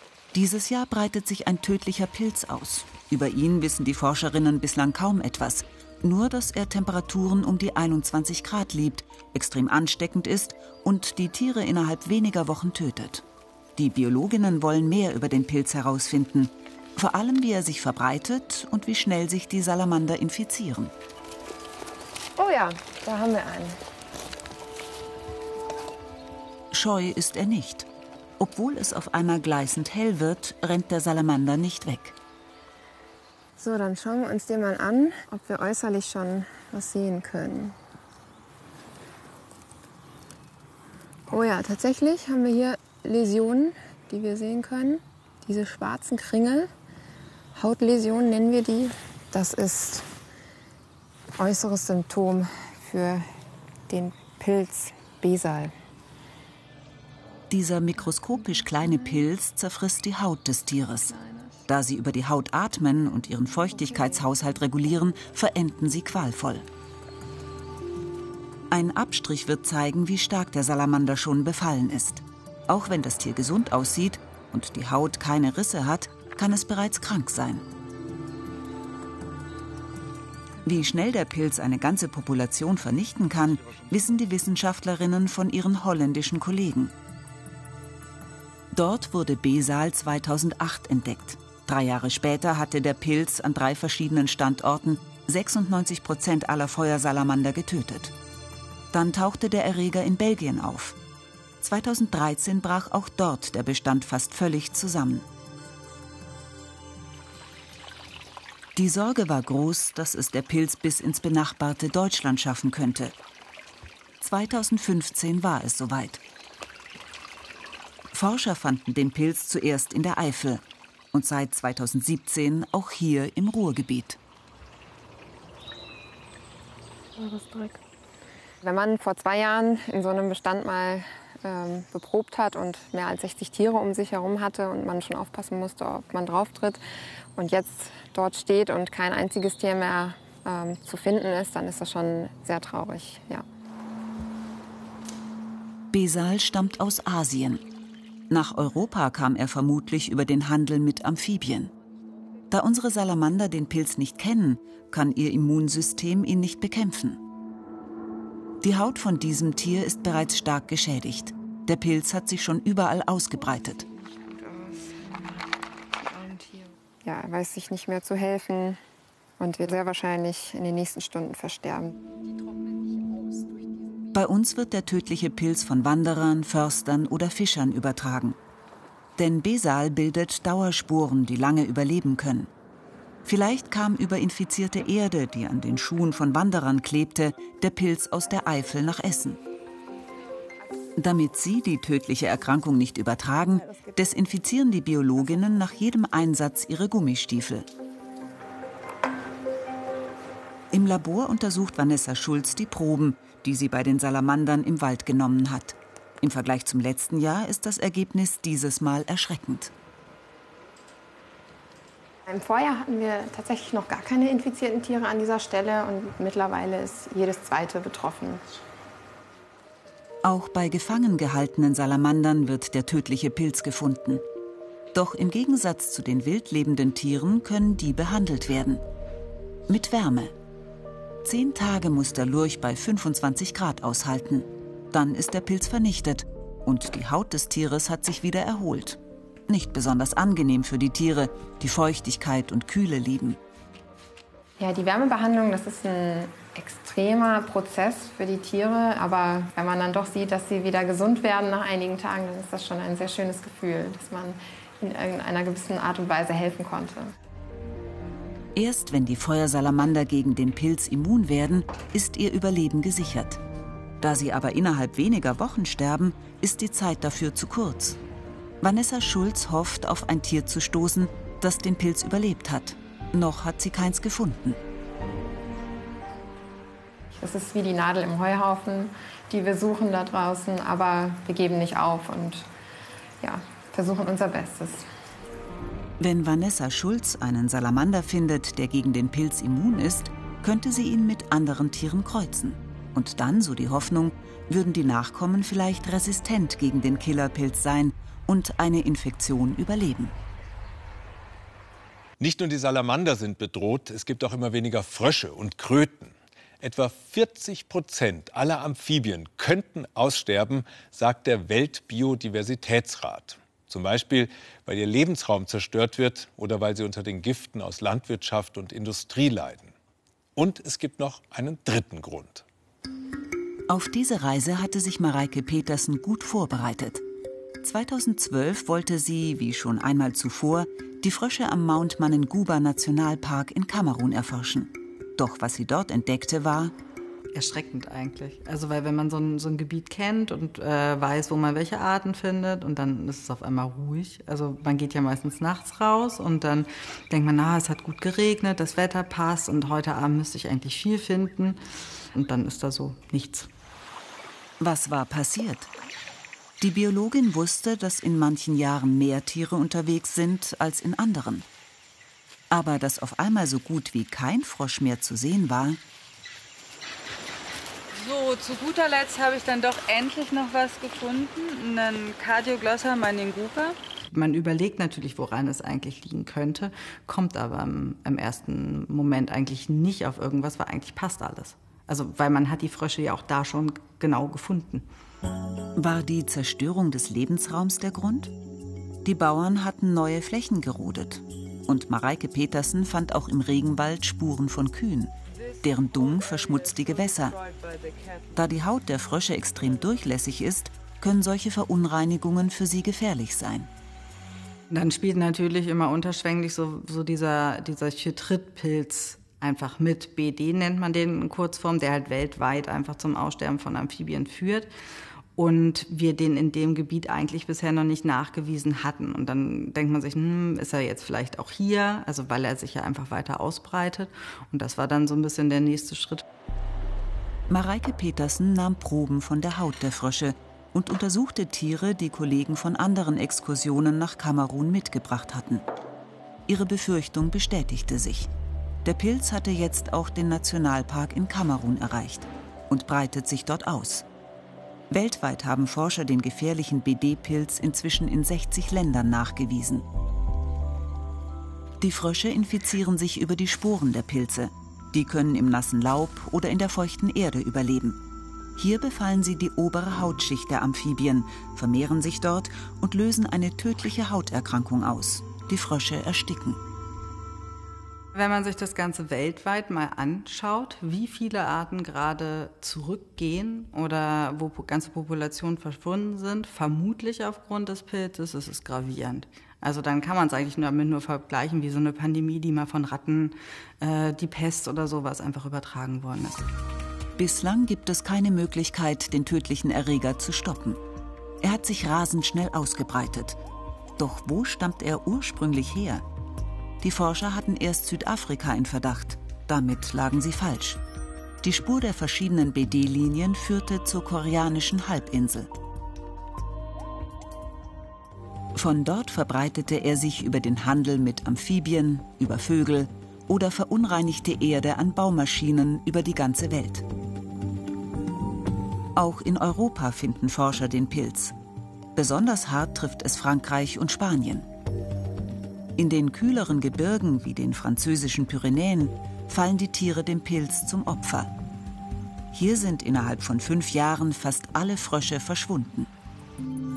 Dieses Jahr breitet sich ein tödlicher Pilz aus. Über ihn wissen die Forscherinnen bislang kaum etwas. Nur, dass er Temperaturen um die 21 Grad liebt, extrem ansteckend ist und die Tiere innerhalb weniger Wochen tötet. Die Biologinnen wollen mehr über den Pilz herausfinden. Vor allem, wie er sich verbreitet und wie schnell sich die Salamander infizieren. Oh ja, da haben wir einen. Scheu ist er nicht. Obwohl es auf einmal gleißend hell wird, rennt der Salamander nicht weg. So, dann schauen wir uns den mal an, ob wir äußerlich schon was sehen können. Oh ja, tatsächlich haben wir hier Läsionen, die wir sehen können. Diese schwarzen Kringel, Hautläsionen nennen wir die. Das ist äußeres Symptom für den Pilz Besal. Dieser mikroskopisch kleine Pilz zerfrisst die Haut des Tieres. Da sie über die Haut atmen und ihren Feuchtigkeitshaushalt regulieren, verenden sie qualvoll. Ein Abstrich wird zeigen, wie stark der Salamander schon befallen ist. Auch wenn das Tier gesund aussieht und die Haut keine Risse hat, kann es bereits krank sein. Wie schnell der Pilz eine ganze Population vernichten kann, wissen die Wissenschaftlerinnen von ihren holländischen Kollegen. Dort wurde Besal 2008 entdeckt. Drei Jahre später hatte der Pilz an drei verschiedenen Standorten 96 Prozent aller Feuersalamander getötet. Dann tauchte der Erreger in Belgien auf. 2013 brach auch dort der Bestand fast völlig zusammen. Die Sorge war groß, dass es der Pilz bis ins benachbarte Deutschland schaffen könnte. 2015 war es soweit. Forscher fanden den Pilz zuerst in der Eifel und seit 2017 auch hier im Ruhrgebiet. Wenn man vor zwei Jahren in so einem Bestand mal ähm, beprobt hat und mehr als 60 Tiere um sich herum hatte und man schon aufpassen musste, ob man drauf tritt und jetzt dort steht und kein einziges Tier mehr ähm, zu finden ist, dann ist das schon sehr traurig. Ja. Besal stammt aus Asien. Nach Europa kam er vermutlich über den Handel mit Amphibien. Da unsere Salamander den Pilz nicht kennen, kann ihr Immunsystem ihn nicht bekämpfen. Die Haut von diesem Tier ist bereits stark geschädigt. Der Pilz hat sich schon überall ausgebreitet. Ja, er weiß sich nicht mehr zu helfen und wird sehr wahrscheinlich in den nächsten Stunden versterben. Bei uns wird der tödliche Pilz von Wanderern, Förstern oder Fischern übertragen. Denn Besal bildet Dauerspuren, die lange überleben können. Vielleicht kam über infizierte Erde, die an den Schuhen von Wanderern klebte, der Pilz aus der Eifel nach Essen. Damit sie die tödliche Erkrankung nicht übertragen, desinfizieren die Biologinnen nach jedem Einsatz ihre Gummistiefel. Labor untersucht Vanessa Schulz die Proben, die sie bei den Salamandern im Wald genommen hat. Im Vergleich zum letzten Jahr ist das Ergebnis dieses Mal erschreckend. Im Vorjahr hatten wir tatsächlich noch gar keine infizierten Tiere an dieser Stelle und mittlerweile ist jedes zweite betroffen. Auch bei gefangen gehaltenen Salamandern wird der tödliche Pilz gefunden. Doch im Gegensatz zu den wild lebenden Tieren können die behandelt werden. Mit Wärme. Zehn Tage muss der Lurch bei 25 Grad aushalten. Dann ist der Pilz vernichtet und die Haut des Tieres hat sich wieder erholt. Nicht besonders angenehm für die Tiere, die Feuchtigkeit und Kühle lieben. Ja, die Wärmebehandlung, das ist ein extremer Prozess für die Tiere. Aber wenn man dann doch sieht, dass sie wieder gesund werden nach einigen Tagen, dann ist das schon ein sehr schönes Gefühl, dass man in irgendeiner gewissen Art und Weise helfen konnte. Erst wenn die Feuersalamander gegen den Pilz immun werden, ist ihr Überleben gesichert. Da sie aber innerhalb weniger Wochen sterben, ist die Zeit dafür zu kurz. Vanessa Schulz hofft, auf ein Tier zu stoßen, das den Pilz überlebt hat. Noch hat sie keins gefunden. Es ist wie die Nadel im Heuhaufen, die wir suchen da draußen, aber wir geben nicht auf und ja, versuchen unser Bestes. Wenn Vanessa Schulz einen Salamander findet, der gegen den Pilz immun ist, könnte sie ihn mit anderen Tieren kreuzen. Und dann, so die Hoffnung, würden die Nachkommen vielleicht resistent gegen den Killerpilz sein und eine Infektion überleben. Nicht nur die Salamander sind bedroht, es gibt auch immer weniger Frösche und Kröten. Etwa 40 Prozent aller Amphibien könnten aussterben, sagt der Weltbiodiversitätsrat. Zum Beispiel, weil ihr Lebensraum zerstört wird oder weil sie unter den Giften aus Landwirtschaft und Industrie leiden. Und es gibt noch einen dritten Grund. Auf diese Reise hatte sich Mareike Petersen gut vorbereitet. 2012 wollte sie, wie schon einmal zuvor, die Frösche am Mount Manenguba Nationalpark in Kamerun erforschen. Doch was sie dort entdeckte, war erschreckend eigentlich. Also weil wenn man so ein, so ein Gebiet kennt und äh, weiß, wo man welche Arten findet und dann ist es auf einmal ruhig. Also man geht ja meistens nachts raus und dann denkt man, na, es hat gut geregnet, das Wetter passt und heute Abend müsste ich eigentlich viel finden und dann ist da so nichts. Was war passiert? Die Biologin wusste, dass in manchen Jahren mehr Tiere unterwegs sind als in anderen. Aber dass auf einmal so gut wie kein Frosch mehr zu sehen war, so, zu guter Letzt habe ich dann doch endlich noch was gefunden, einen Cardioglossa maninguca. Man überlegt natürlich, woran es eigentlich liegen könnte, kommt aber im, im, ersten Moment eigentlich nicht auf irgendwas, weil eigentlich passt alles. Also, weil man hat die Frösche ja auch da schon genau gefunden. War die Zerstörung des Lebensraums der Grund? Die Bauern hatten neue Flächen gerodet. Und Mareike Petersen fand auch im Regenwald Spuren von Kühen. Deren Dung verschmutzt die Gewässer. Da die Haut der Frösche extrem durchlässig ist, können solche Verunreinigungen für sie gefährlich sein. Dann spielt natürlich immer unterschwänglich so, so dieser, dieser Chytridpilz einfach mit. BD nennt man den in Kurzform, der halt weltweit einfach zum Aussterben von Amphibien führt und wir den in dem Gebiet eigentlich bisher noch nicht nachgewiesen hatten. Und dann denkt man sich, hm, ist er jetzt vielleicht auch hier, also weil er sich ja einfach weiter ausbreitet. Und das war dann so ein bisschen der nächste Schritt. Mareike Petersen nahm Proben von der Haut der Frösche und untersuchte Tiere, die Kollegen von anderen Exkursionen nach Kamerun mitgebracht hatten. Ihre Befürchtung bestätigte sich. Der Pilz hatte jetzt auch den Nationalpark in Kamerun erreicht und breitet sich dort aus. Weltweit haben Forscher den gefährlichen BD-Pilz inzwischen in 60 Ländern nachgewiesen. Die Frösche infizieren sich über die Sporen der Pilze. Die können im nassen Laub oder in der feuchten Erde überleben. Hier befallen sie die obere Hautschicht der Amphibien, vermehren sich dort und lösen eine tödliche Hauterkrankung aus. Die Frösche ersticken. Wenn man sich das Ganze weltweit mal anschaut, wie viele Arten gerade zurückgehen oder wo ganze Populationen verschwunden sind, vermutlich aufgrund des Pilzes, ist es gravierend. Also dann kann man es eigentlich nur damit nur vergleichen wie so eine Pandemie, die mal von Ratten, äh, die Pest oder sowas einfach übertragen worden ist. Bislang gibt es keine Möglichkeit, den tödlichen Erreger zu stoppen. Er hat sich rasend schnell ausgebreitet. Doch wo stammt er ursprünglich her? Die Forscher hatten erst Südafrika in Verdacht. Damit lagen sie falsch. Die Spur der verschiedenen BD-Linien führte zur koreanischen Halbinsel. Von dort verbreitete er sich über den Handel mit Amphibien, über Vögel oder verunreinigte Erde an Baumaschinen über die ganze Welt. Auch in Europa finden Forscher den Pilz. Besonders hart trifft es Frankreich und Spanien. In den kühleren Gebirgen wie den französischen Pyrenäen fallen die Tiere dem Pilz zum Opfer. Hier sind innerhalb von fünf Jahren fast alle Frösche verschwunden.